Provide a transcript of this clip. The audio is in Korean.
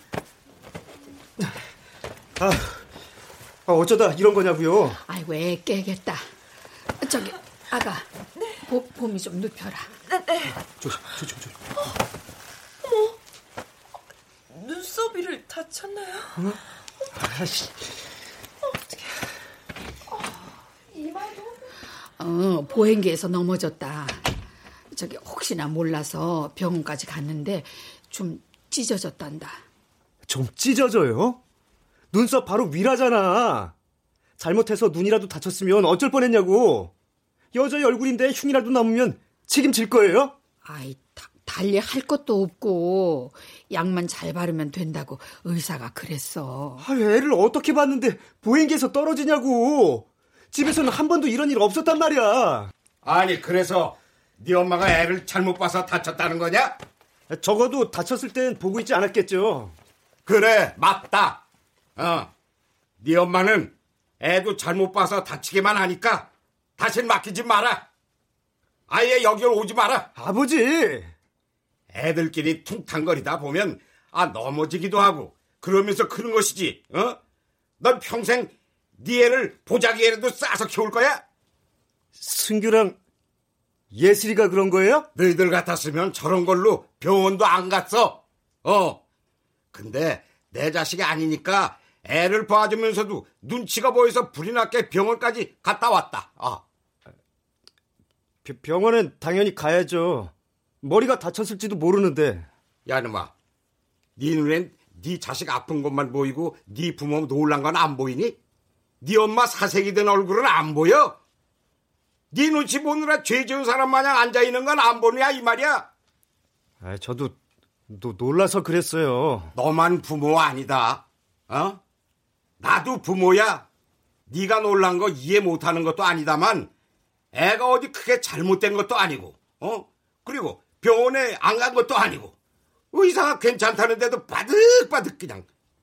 아, 아, 어쩌다 이런 거냐고요? 아이고, 애 깨겠다. 저기, 아가, 네. 보, 봄이 좀 눕혀라. 조심, 조심, 조심. 어, 눈썹이를 다쳤나요? 아씨, 어, 어, 보행기에서 넘어졌다. 저기, 혹시나 몰라서 병원까지 갔는데 좀 찢어졌단다. 좀 찢어져요? 눈썹 바로 위라잖아. 잘못해서 눈이라도 다쳤으면 어쩔 뻔했냐고. 여자의 얼굴인데 흉이라도 남으면 책임질 거예요? 아이, 다- 달리 할 것도 없고, 약만 잘 바르면 된다고 의사가 그랬어. 아, 애를 어떻게 봤는데 보행기에서 떨어지냐고. 집에서는 한 번도 이런 일 없었단 말이야. 아니, 그래서 네 엄마가 애를 잘못 봐서 다쳤다는 거냐? 적어도 다쳤을 땐 보고 있지 않았겠죠. 그래, 맞다. 어, 네 엄마는 애도 잘못 봐서 다치기만 하니까 다신 맡기지 마라. 아예 여길 오지 마라. 아버지! 애들끼리 퉁탕거리다 보면 아 넘어지기도 하고 그러면서 크는 것이지. 어? 넌 평생 네 애를 보자기에라도 싸서 키울 거야? 승규랑 예슬이가 그런 거예요? 너희들 같았으면 저런 걸로 병원도 안 갔어. 어. 근데 내 자식이 아니니까 애를 봐주면서도 눈치가 보여서 불이 났게 병원까지 갔다 왔다. 아. 비- 병원엔 당연히 가야죠. 머리가 다쳤을지도 모르는데. 야, 놈아. 네 눈엔 네 자식 아픈 것만 보이고 네 부모 놀란 건 안 보이니? 네 엄마 사색이 된 얼굴은 안 보여? 네 눈치 보느라 죄 지은 사람 마냥 앉아있는 건 안 보느냐 이 말이야? 아, 저도 노- 놀라서 그랬어요. 너만 부모 아니다. 어? 나도 부모야. 네가 놀란 거 이해 못하는 것도 아니다만 애가 어디 크게 잘못된 것도 아니고 어? 그리고 병원에 안 간 것도 아니고 의사가 괜찮다는데도 바득바득 그냥